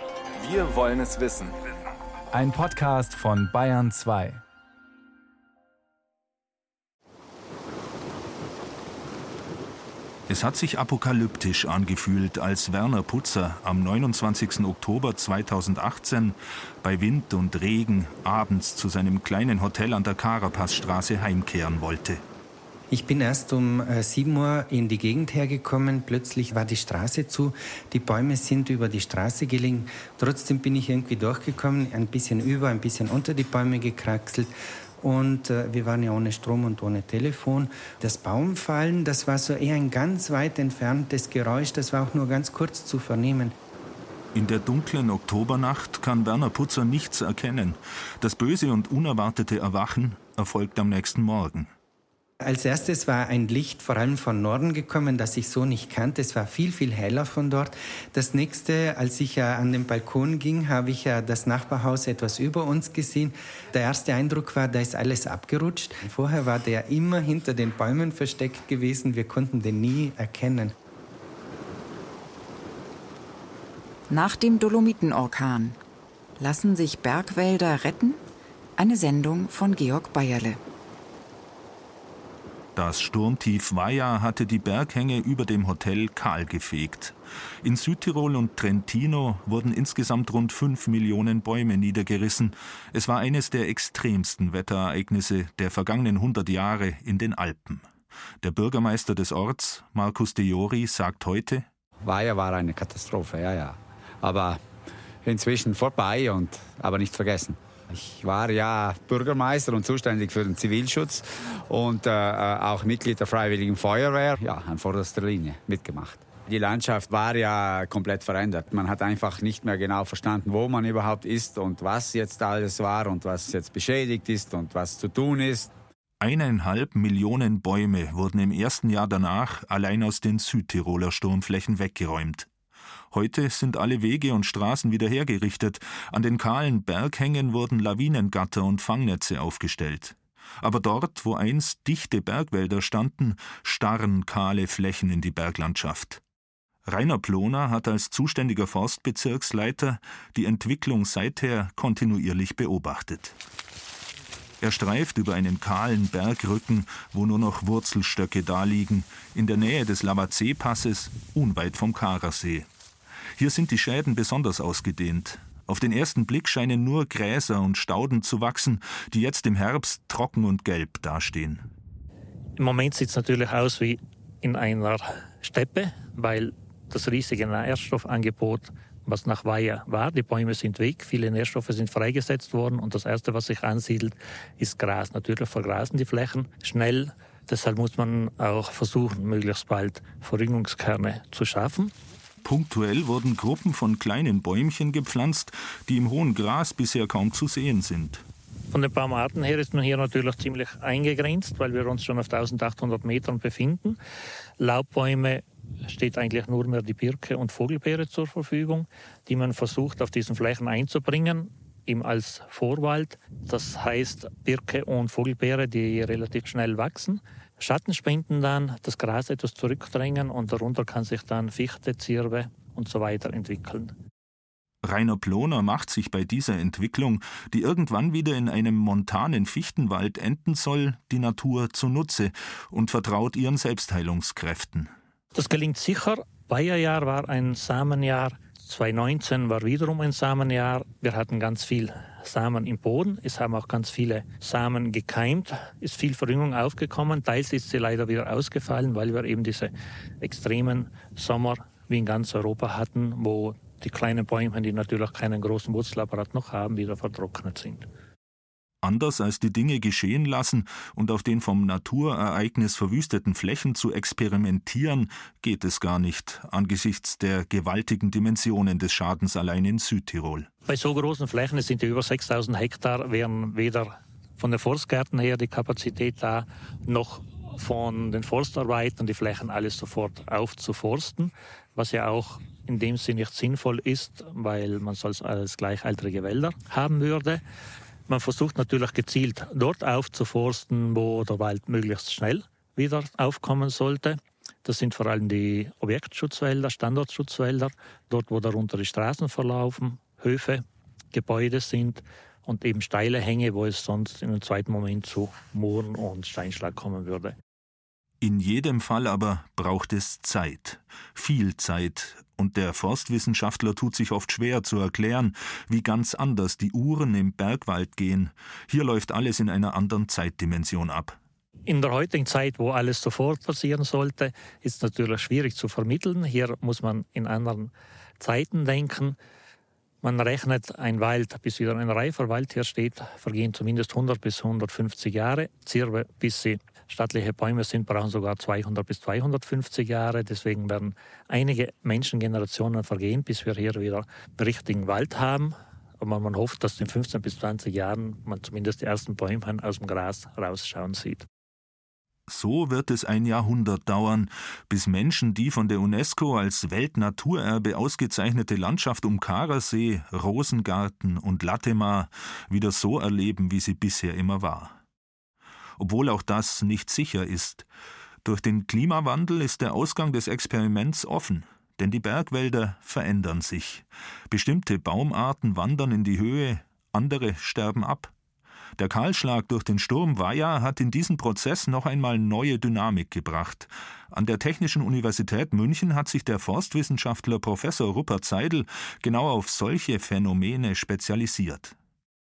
Wir wollen es wissen. Ein Podcast von Bayern 2. Es hat sich apokalyptisch angefühlt, als Werner Putzer am 29. Oktober 2018 bei Wind und Regen abends zu seinem kleinen Hotel an der Carapazstraße heimkehren wollte. Ich bin erst um 7 äh, Uhr in die Gegend hergekommen. Plötzlich war die Straße zu. Die Bäume sind über die Straße gelegen. Trotzdem bin ich irgendwie durchgekommen, ein bisschen über, ein bisschen unter die Bäume gekraxelt. Und äh, wir waren ja ohne Strom und ohne Telefon. Das Baumfallen, das war so eher ein ganz weit entferntes Geräusch. Das war auch nur ganz kurz zu vernehmen. In der dunklen Oktobernacht kann Werner Putzer nichts erkennen. Das böse und unerwartete Erwachen erfolgt am nächsten Morgen. Als erstes war ein Licht vor allem von Norden gekommen, das ich so nicht kannte. Es war viel, viel heller von dort. Das nächste, als ich an den Balkon ging, habe ich das Nachbarhaus etwas über uns gesehen. Der erste Eindruck war, da ist alles abgerutscht. Vorher war der immer hinter den Bäumen versteckt gewesen. Wir konnten den nie erkennen. Nach dem Dolomitenorkan lassen sich Bergwälder retten? Eine Sendung von Georg Bayerle. Das Sturmtief Vaja hatte die Berghänge über dem Hotel kahl gefegt. In Südtirol und Trentino wurden insgesamt rund fünf Millionen Bäume niedergerissen. Es war eines der extremsten Wetterereignisse der vergangenen 100 Jahre in den Alpen. Der Bürgermeister des Orts, Markus De Jori, sagt heute: Vaja war eine Katastrophe, ja, ja. Aber inzwischen vorbei und aber nicht vergessen. Ich war ja Bürgermeister und zuständig für den Zivilschutz und äh, äh, auch Mitglied der Freiwilligen Feuerwehr, ja, an vorderster Linie mitgemacht. Die Landschaft war ja komplett verändert. Man hat einfach nicht mehr genau verstanden, wo man überhaupt ist und was jetzt alles war und was jetzt beschädigt ist und was zu tun ist. Eineinhalb Millionen Bäume wurden im ersten Jahr danach allein aus den Südtiroler Sturmflächen weggeräumt. Heute sind alle Wege und Straßen wieder hergerichtet. An den kahlen Berghängen wurden Lawinengatter und Fangnetze aufgestellt. Aber dort, wo einst dichte Bergwälder standen, starren kahle Flächen in die Berglandschaft. Rainer Ploner hat als zuständiger Forstbezirksleiter die Entwicklung seither kontinuierlich beobachtet. Er streift über einen kahlen Bergrücken, wo nur noch Wurzelstöcke daliegen, in der Nähe des Lavazee-Passes, unweit vom Karasee. Hier sind die Schäden besonders ausgedehnt. Auf den ersten Blick scheinen nur Gräser und Stauden zu wachsen, die jetzt im Herbst trocken und gelb dastehen. Im Moment sieht es natürlich aus wie in einer Steppe, weil das riesige Nährstoffangebot, was nach Weiher war, die Bäume sind weg, viele Nährstoffe sind freigesetzt worden und das Erste, was sich ansiedelt, ist Gras. Natürlich vergrasen die Flächen schnell. Deshalb muss man auch versuchen, möglichst bald Verjüngungskerne zu schaffen. Punktuell wurden Gruppen von kleinen Bäumchen gepflanzt, die im hohen Gras bisher kaum zu sehen sind. Von den Baumarten her ist man hier natürlich ziemlich eingegrenzt, weil wir uns schon auf 1800 Metern befinden. Laubbäume steht eigentlich nur mehr die Birke und Vogelbeere zur Verfügung, die man versucht auf diesen Flächen einzubringen, eben als Vorwald. Das heißt Birke und Vogelbeere, die relativ schnell wachsen. Schatten spenden dann, das Gras etwas zurückdrängen und darunter kann sich dann Fichte, Zirbe und so weiter entwickeln. Rainer Ploner macht sich bei dieser Entwicklung, die irgendwann wieder in einem montanen Fichtenwald enden soll, die Natur zunutze und vertraut ihren Selbstheilungskräften. Das gelingt sicher. Bayerjahr war ein Samenjahr, 2019 war wiederum ein Samenjahr. Wir hatten ganz viel Samen im Boden. Es haben auch ganz viele Samen gekeimt, ist viel Verjüngung aufgekommen. Teils ist sie leider wieder ausgefallen, weil wir eben diese extremen Sommer wie in ganz Europa hatten, wo die kleinen Bäume, die natürlich keinen großen Wurzelapparat noch haben, wieder vertrocknet sind. Anders als die Dinge geschehen lassen und auf den vom Naturereignis verwüsteten Flächen zu experimentieren, geht es gar nicht angesichts der gewaltigen Dimensionen des Schadens allein in Südtirol. Bei so großen Flächen, es sind ja über 6000 Hektar, wären weder von den Forstgärten her die Kapazität da, noch von den Forstarbeitern die Flächen alles sofort aufzuforsten, was ja auch in dem Sinne nicht sinnvoll ist, weil man es als gleichaltrige Wälder haben würde. Man versucht natürlich gezielt dort aufzuforsten, wo der Wald möglichst schnell wieder aufkommen sollte. Das sind vor allem die Objektschutzwälder, Standortschutzwälder, dort wo darunter die Straßen verlaufen, Höfe, Gebäude sind und eben steile Hänge, wo es sonst in einem zweiten Moment zu Mooren und Steinschlag kommen würde. In jedem Fall aber braucht es Zeit, viel Zeit, und der Forstwissenschaftler tut sich oft schwer zu erklären, wie ganz anders die Uhren im Bergwald gehen. Hier läuft alles in einer anderen Zeitdimension ab. In der heutigen Zeit, wo alles sofort passieren sollte, ist es natürlich schwierig zu vermitteln. Hier muss man in anderen Zeiten denken. Man rechnet ein Wald, bis wieder ein reifer Wald hier steht, vergehen zumindest 100 bis 150 Jahre. Zirbe, bis sie stattliche Bäume sind, brauchen sogar 200 bis 250 Jahre. Deswegen werden einige Menschengenerationen vergehen, bis wir hier wieder richtigen Wald haben. Aber man hofft, dass in 15 bis 20 Jahren man zumindest die ersten Bäume aus dem Gras rausschauen sieht. So wird es ein Jahrhundert dauern, bis Menschen die von der UNESCO als Weltnaturerbe ausgezeichnete Landschaft um Karasee, Rosengarten und Latemar wieder so erleben, wie sie bisher immer war. Obwohl auch das nicht sicher ist. Durch den Klimawandel ist der Ausgang des Experiments offen, denn die Bergwälder verändern sich. Bestimmte Baumarten wandern in die Höhe, andere sterben ab. Der Kahlschlag durch den Sturm Vaja hat in diesen Prozess noch einmal neue Dynamik gebracht. An der Technischen Universität München hat sich der Forstwissenschaftler Professor Rupert Seidel genau auf solche Phänomene spezialisiert.